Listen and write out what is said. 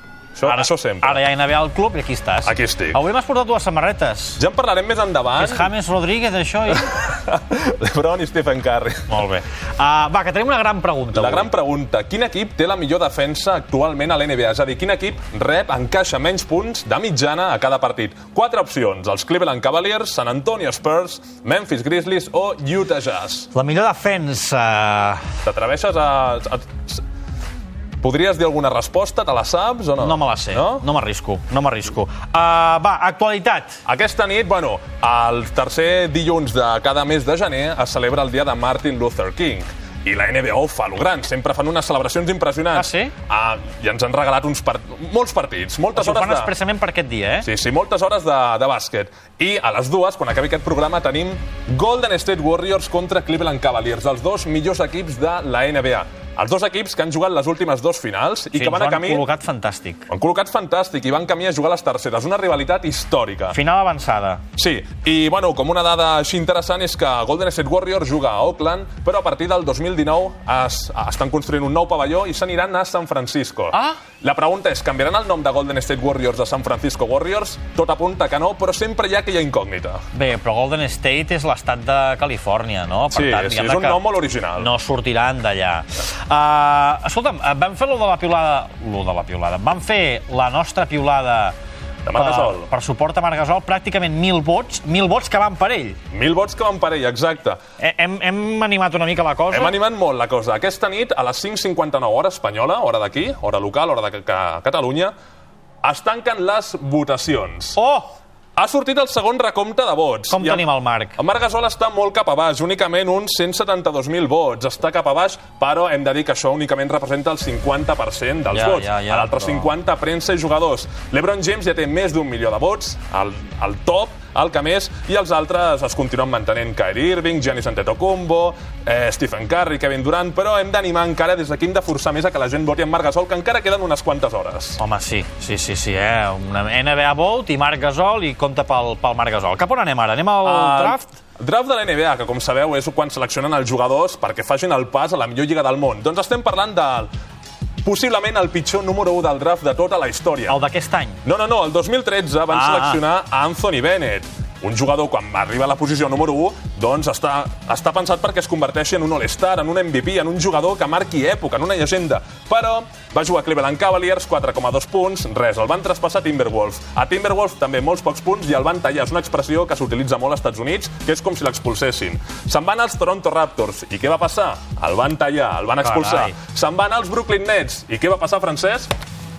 Això, ara, això sempre. Ara ja hi anava al club i aquí estàs. Aquí estic. Avui m'has portat dues samarretes. Ja en parlarem més endavant. És James Rodríguez, això, i... LeBron i Stephen Curry. Molt bé. Uh, va, que tenim una gran pregunta La avui. gran pregunta, quin equip té la millor defensa actualment a l'NBA? És a dir, quin equip rep, encaixa menys punts de mitjana a cada partit? Quatre opcions, els Cleveland Cavaliers, San Antonio Spurs, Memphis Grizzlies o Utah Jazz. La millor defensa... eh, T'atreveixes a... a... Podries dir alguna resposta? Te la saps o no? No me la sé. No? No m'arrisco, no m'arrisco. Uh, va, actualitat. Aquesta nit, bueno, el tercer dilluns de cada mes de gener es celebra el dia de Martin Luther King. I la NBA ho fa lo gran, sempre fan unes celebracions impressionants. Ah, sí? Ah, I ens han regalat uns part... molts partits, moltes Ho hores fan de... expressament per aquest dia, eh? Sí, sí, moltes hores de, de bàsquet. I a les dues, quan acabi aquest programa, tenim Golden State Warriors contra Cleveland Cavaliers, els dos millors equips de la NBA. Els dos equips que han jugat les últimes dues finals i Sí, que van ens ho a han camí... col·locat fantàstic. Han col·locat fantàstic i van camí a jugar a les terceres. Una rivalitat històrica. Final avançada. Sí, i bueno, com una dada així interessant és que Golden State Warriors juga a Oakland, però a partir del 2019 es, estan construint un nou pavelló i s'aniran a San Francisco. Ah. La pregunta és, canviaran el nom de Golden State Warriors a San Francisco Warriors? Tot apunta que no, però sempre hi ha aquella incògnita. Bé, però Golden State és l'estat de Califòrnia, no? Sí, sí, diguem-ne és un que nom molt original. No sortiran d'allà. Uh, escolta'm, eh, vam fer lo de la piulada... Lo de la piulada. Vam fer la nostra piulada... De Marc Gasol. Per, per suport a Marc Gasol, pràcticament 1.000 vots, 1.000 vots que van per ell. Mil vots que van per ell, exacte. Eh, Hem, hem animat una mica la cosa. Hem animat molt la cosa. Aquesta nit, a les 5.59 hora espanyola, hora d'aquí, hora local, hora de ca- ca- Catalunya, es tanquen les votacions. Oh! Ha sortit el segon recompte de vots. Com I tenim el Marc? El Marc Gasol està molt cap a baix, únicament uns 172.000 vots. Està cap a baix, però hem de dir que això únicament representa el 50% dels Ja, vots. ja, ja, L'altre però- 50, premsa i jugadors. L'Ebron James ja té més d'un milió de vots, el, el top, el que més, i els altres es continuen mantenent Kyrie Irving, Giannis Antetokounmpo, eh, Stephen Curry, Kevin Durant, però hem d'animar encara, des d'aquí hem de forçar més a que la gent voti en Marc Gasol, que encara queden unes quantes hores. Home, sí, sí, sí, sí, eh? Una NBA Vote i Marc Gasol i compte pel, pel Marc Gasol. Cap on anem ara? Anem al El draft? Ah, Draft de la NBA, que com sabeu és quan seleccionen els jugadors perquè facin el pas a la millor lliga del món. Doncs estem parlant del possiblement el pitjor número 1 del draft de tota la història. El d'aquest any? No, no, no, el 2013 van Ah. seleccionar a Anthony Bennett, un jugador quan arriba a la posició número 1, doncs està, està pensat perquè es converteixi en un All-Star, en un MVP, en un jugador que marqui època, en una llegenda. Però va jugar a Cleveland Cavaliers, 4,2 punts, res, el van traspassar a Timberwolves. A Timberwolves també molts pocs punts i el van tallar. És una expressió que s'utilitza molt als Estats Units, que és com si l'expulsessin. Se'n van als Toronto Raptors. I què va passar? El van tallar, el van expulsar. Carai. Se'n van als Brooklyn Nets. I què va passar, Francesc?